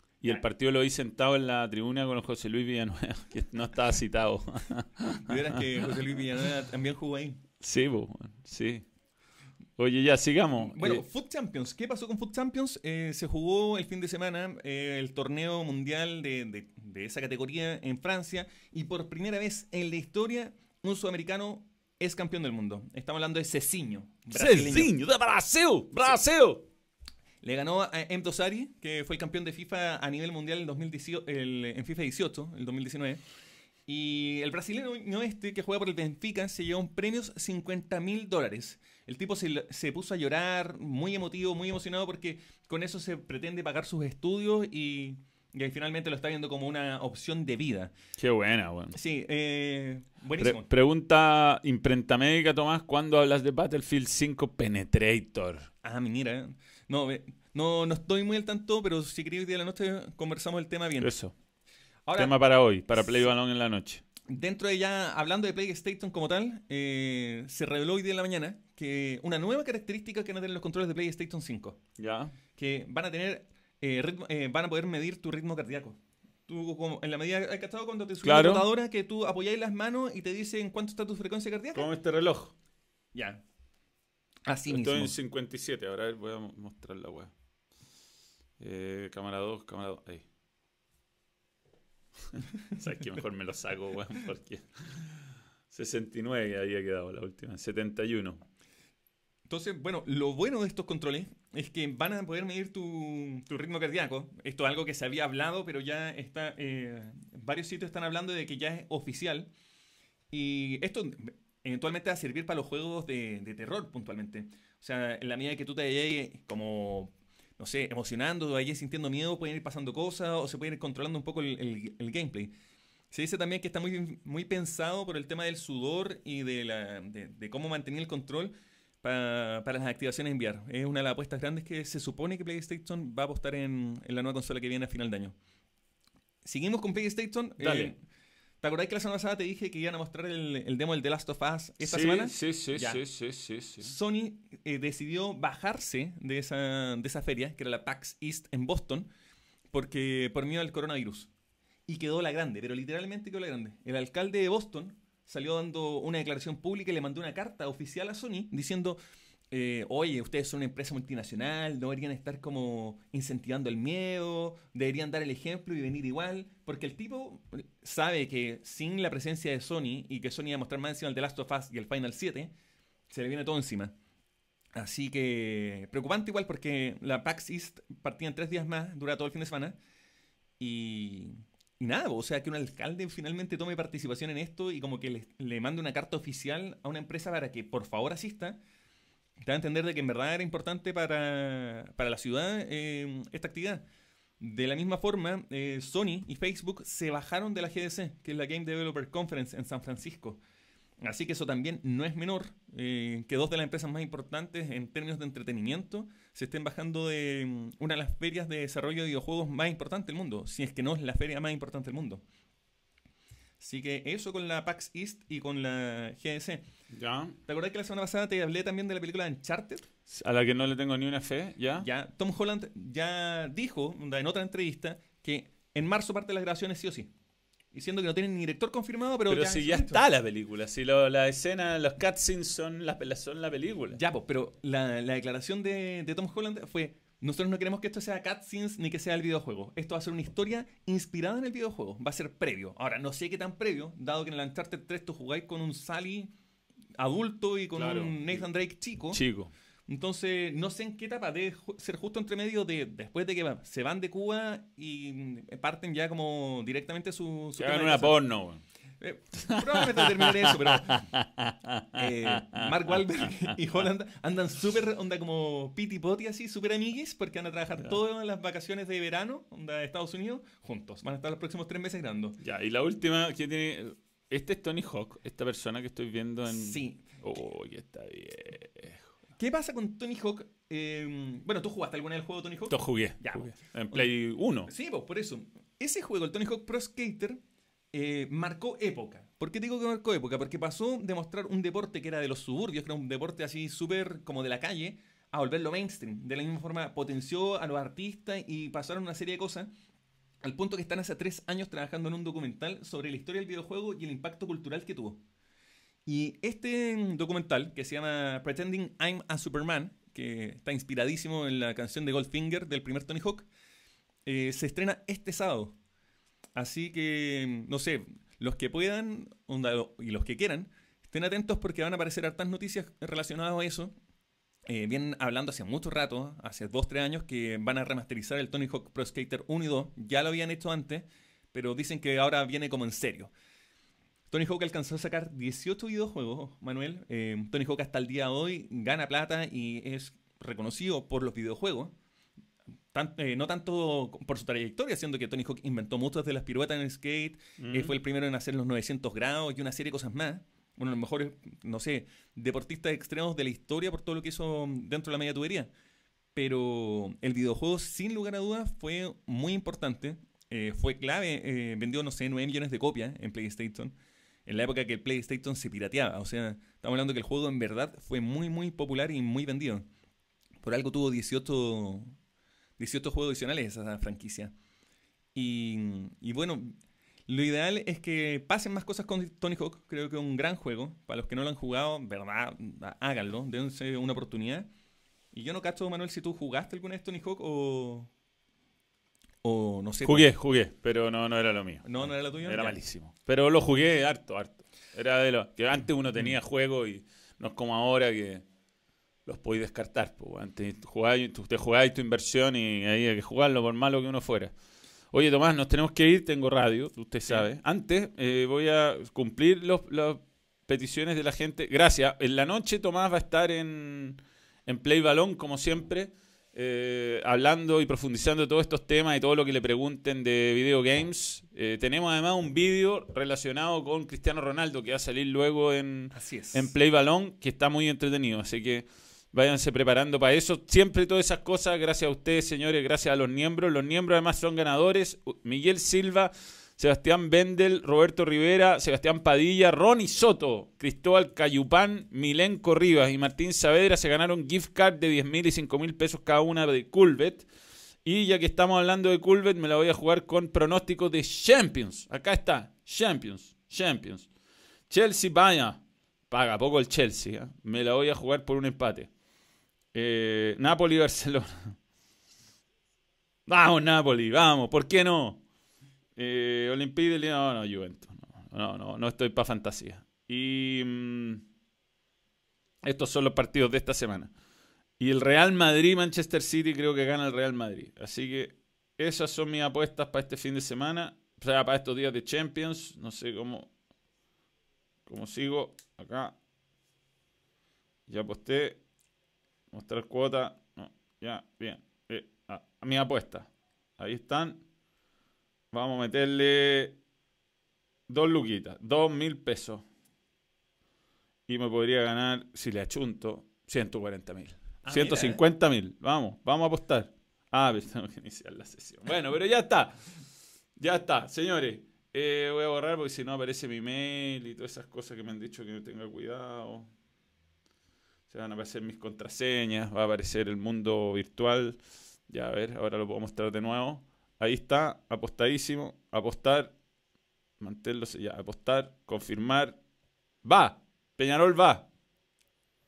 Y el partido lo vi sentado en la tribuna con José Luis Villanueva, que no estaba citado. ¿Vieras que José Luis Villanueva también jugó ahí? Sí, sí. Oye, ya, sigamos. Bueno, eh, Foot Champions. ¿Qué pasó con Foot Champions? Eh, se jugó el fin de semana eh, el torneo mundial de, esa categoría en Francia y por primera vez en la historia un sudamericano es campeón del mundo. Estamos hablando de Cecinho. Cecinho, de Brasil, Brasil. Le ganó a M. Dosari, que fue el campeón de FIFA a nivel mundial en, 2018, en FIFA 18, el 2019. Y el brasileño este, que juega por el Benfica, se llevó un premio 50 mil dólares. El tipo se, puso a llorar, muy emotivo, muy emocionado, porque con eso se pretende pagar sus estudios y, y finalmente lo está viendo como una opción de vida. Qué buena, bueno. Sí, eh, buenísimo. pregunta imprenta médica, Tomás, ¿cuándo hablas de Battlefield 5 Penetrator? Ah, mira, no, no, no estoy muy al tanto, pero si queréis hoy día de la noche conversamos el tema bien. Eso. Tema para hoy, para Play Balón en la noche. Dentro de ya, hablando de PlayStation como tal, eh, se reveló hoy día en la mañana que una nueva característica que van a tener los controles de PlayStation 5. Ya. Que van a tener, eh, eh, van a poder medir tu ritmo cardíaco. Tú, como, en la medida que estado cuando te subes la rotadora, que tú apoyáis las manos y te dicen cuánto está tu frecuencia cardíaca. Como este reloj. Ya. Así Estoy mismo. en 57, ahora voy a mostrar la web. cámara 2, cámara 2, ahí. Sabes que mejor me lo saco, weón, porque 69 había quedado la última, 71. Entonces, bueno, lo bueno de estos controles es que van a poder medir tu, ritmo cardíaco. Esto es algo que se había hablado, pero ya está. Eh, varios sitios están hablando de que ya es oficial. Y esto eventualmente va a servir para los juegos de, de terror, puntualmente. O sea, en la medida que tú te llegues como no sé, emocionando, o ahí sintiendo miedo, pueden ir pasando cosas o se pueden ir controlando un poco el, gameplay. Se dice también que está muy, muy pensado por el tema del sudor y de, la, de, cómo mantener el control para, para, las activaciones en VR. Es una de las apuestas grandes que se supone que PlayStation va a apostar en, en la nueva consola que viene a final de año. Seguimos con PlayStation. Dale. Eh, ¿Te acordás que la semana pasada te dije que iban a mostrar el, demo del The Last of Us esta semana? Sí, sí, sí, sí, sí, sí, Sony eh, decidió bajarse de esa, de esa feria, que era la PAX East en Boston, porque por miedo al coronavirus. Y quedó la grande, pero literalmente quedó la grande. El alcalde de Boston salió dando una declaración pública y le mandó una carta oficial a Sony diciendo eh, oye, ustedes son una empresa multinacional, no deberían estar como incentivando el miedo, deberían dar el ejemplo y venir igual, porque el tipo sabe que sin la presencia de Sony y que Sony va a mostrar más encima el The Last of Us y el Final 7, se le viene todo encima. Así que preocupante igual porque la PAX East partía en tres días más, dura todo el fin de semana. Y, nada, o sea que un alcalde finalmente tome participación en esto y como que le, le mande una carta oficial a una empresa para que por favor asista te da a entender de que en verdad era importante para, la ciudad eh, esta actividad. De la misma forma, eh, Sony y Facebook se bajaron de la GDC, que es la Game Developer Conference en San Francisco. Así que eso también no es menor, eh, que dos de las empresas más importantes en términos de entretenimiento se estén bajando de mm, una de las ferias de desarrollo de videojuegos más importantes del mundo, si es que no es la feria más importante del mundo. Así que eso con la PAX East y con la GDC. Ya. ¿Te acordás que la semana pasada te hablé también de la película Uncharted? A la que no le tengo ni una fe, ¿ya? Ya. Tom Holland ya dijo en otra entrevista que en marzo parte de las grabaciones sí o sí. Diciendo que no tienen ni director confirmado, pero. Pero si ya está la película, si la escena, los cutscenes son la, son la película. Ya, pues, pero la, declaración de, de Tom Holland fue: nosotros no queremos que esto sea cutscenes ni que sea el videojuego. Esto va a ser una historia inspirada en el videojuego. Va a ser previo. Ahora, no sé qué tan previo, dado que en el Uncharted 3 tú jugáis con un Sally adulto y con un Nathan Drake chico. Chico. Entonces, no sé en qué etapa, debe ser justo entre medio de después de que se van de Cuba y mm, parten ya como directamente su... su una porno, eh, probablemente termine eso, pero eh, Mark Wahlberg y Holland andan súper, onda como piti poti así, súper amiguis, porque van a trabajar todas las vacaciones de verano, onda de Estados Unidos, juntos. Van a estar los próximos tres meses grabando. Ya, y la última que tiene... Este es Tony Hawk, esta persona que estoy viendo en... Sí. Uy, está bien. ¿Qué pasa con Tony Hawk? Eh, bueno, ¿tú jugaste alguna del juego Tony Hawk? Yo jugué, ya. En Play 1. Sí, pues por eso. Ese juego, el Tony Hawk Pro Skater, eh, marcó época. ¿Por qué digo que marcó época? Porque pasó de mostrar un deporte que era de los suburbios, que era un deporte así súper como de la calle, a volverlo mainstream. De la misma forma, potenció a los artistas y pasaron una serie de cosas al punto que están hace tres años trabajando en un documental sobre la historia del videojuego y el impacto cultural que tuvo. Y este documental, que se llama Pretending I'm a Superman, que está inspiradísimo en la canción de Goldfinger del primer Tony Hawk, eh, se estrena este sábado. Así que, no sé, los que puedan y los que quieran, estén atentos porque van a aparecer hartas noticias relacionadas a eso. Eh, vienen hablando hace mucho rato, hace 2-3 años, que van a remasterizar el Tony Hawk Pro Skater 1 y 2. Ya lo habían hecho antes, pero dicen que ahora viene como en serio. Tony Hawk alcanzó a sacar 18 videojuegos, Manuel. Eh, Tony Hawk hasta el día de hoy gana plata y es reconocido por los videojuegos. Eh, no tanto por su trayectoria, siendo que Tony Hawk inventó muchas de las piruetas en el skate, eh, mm. fue el primero en hacer los 900 grados y una serie de cosas más. Uno de los mejores, no sé, deportistas extremos de la historia por todo lo que hizo dentro de la media tubería. Pero el videojuego, sin lugar a dudas, fue muy importante. Eh, fue clave, vendió, no sé, 9 millones de copias en PlayStation. En la época que el PlayStation se pirateaba. O sea, estamos hablando que el juego en verdad fue muy, muy popular y muy vendido. Por algo tuvo 18 18 juegos adicionales esa franquicia. Y, bueno, lo ideal es que pasen más cosas con Tony Hawk. Creo que es un gran juego. Para los que no lo han jugado, verdad, háganlo. Dense una oportunidad. Y yo no cacho, Manuel, si tú jugaste alguna vez Tony Hawk o. O no sé. Jugué, jugué, pero no, no era lo mío. No, no era lo tuyo. Era malísimo. Pero lo jugué harto, harto. Era de lo que antes uno tenía mm. juego y no es como ahora que los podéis descartar. Pues, usted jugáis tu inversión y ahí hay que jugarlo por malo que uno fuera. Oye, Tomás, nos tenemos que ir, tengo radio, usted sabe. Antes eh, voy a cumplir las peticiones de la gente. Gracias. En la noche Tomás va a estar en, en Play Balón, como siempre, eh, hablando y profundizando todos estos temas y todo lo que le pregunten de video games. Eh, tenemos además un vídeo relacionado con Cristiano Ronaldo que va a salir luego en, en Play Balón, que está muy entretenido. Así que Váyanse preparando para eso. Siempre todas esas cosas, gracias a ustedes, señores, gracias a los miembros. Los miembros además son ganadores. Miguel Silva, Sebastián Bendel, Roberto Rivera, Sebastián Padilla, Ronnie Soto, Cristóbal Cayupán, Milenco Rivas y Martín Saavedra se ganaron gift card de 10 mil y 5 mil pesos cada una de Culvet. Y ya que estamos hablando de Culvet, me la voy a jugar con pronóstico de Champions. Acá está, Champions, Champions. Chelsea, vaya, paga poco el Chelsea. ¿eh? Me la voy a jugar por un empate. Eh, Napoli, Barcelona. Vamos, Napoli, vamos, ¿por qué no? Eh, Olympique no, no, Juventus. No, no, no, estoy para fantasía. Y mm, estos son los partidos de esta semana. Y el Real Madrid, Manchester City, creo que gana el Real Madrid. Así que esas son mis apuestas para este fin de semana. O sea, para estos días de Champions. No sé cómo, cómo sigo acá. Ya aposté. Mostrar cuota. ya, bien. Eh, a mi apuesta. Ahí están. Vamos a meterle dos luquitas, dos mil pesos. Y me podría ganar, si le achunto, 140 mil. 150 ah, mil. Vamos, vamos a apostar. Ah, pero tengo que iniciar la sesión. Bueno, pero ya está. Ya está, señores. Eh, voy a borrar porque si no aparece mi mail y todas esas cosas que me han dicho que no tenga cuidado. Se van a aparecer mis contraseñas, va a aparecer el mundo virtual. Ya, a ver, ahora lo puedo mostrar de nuevo. Ahí está, apostadísimo. Apostar, mantenerlo, ya, apostar, confirmar. Va, Peñarol va.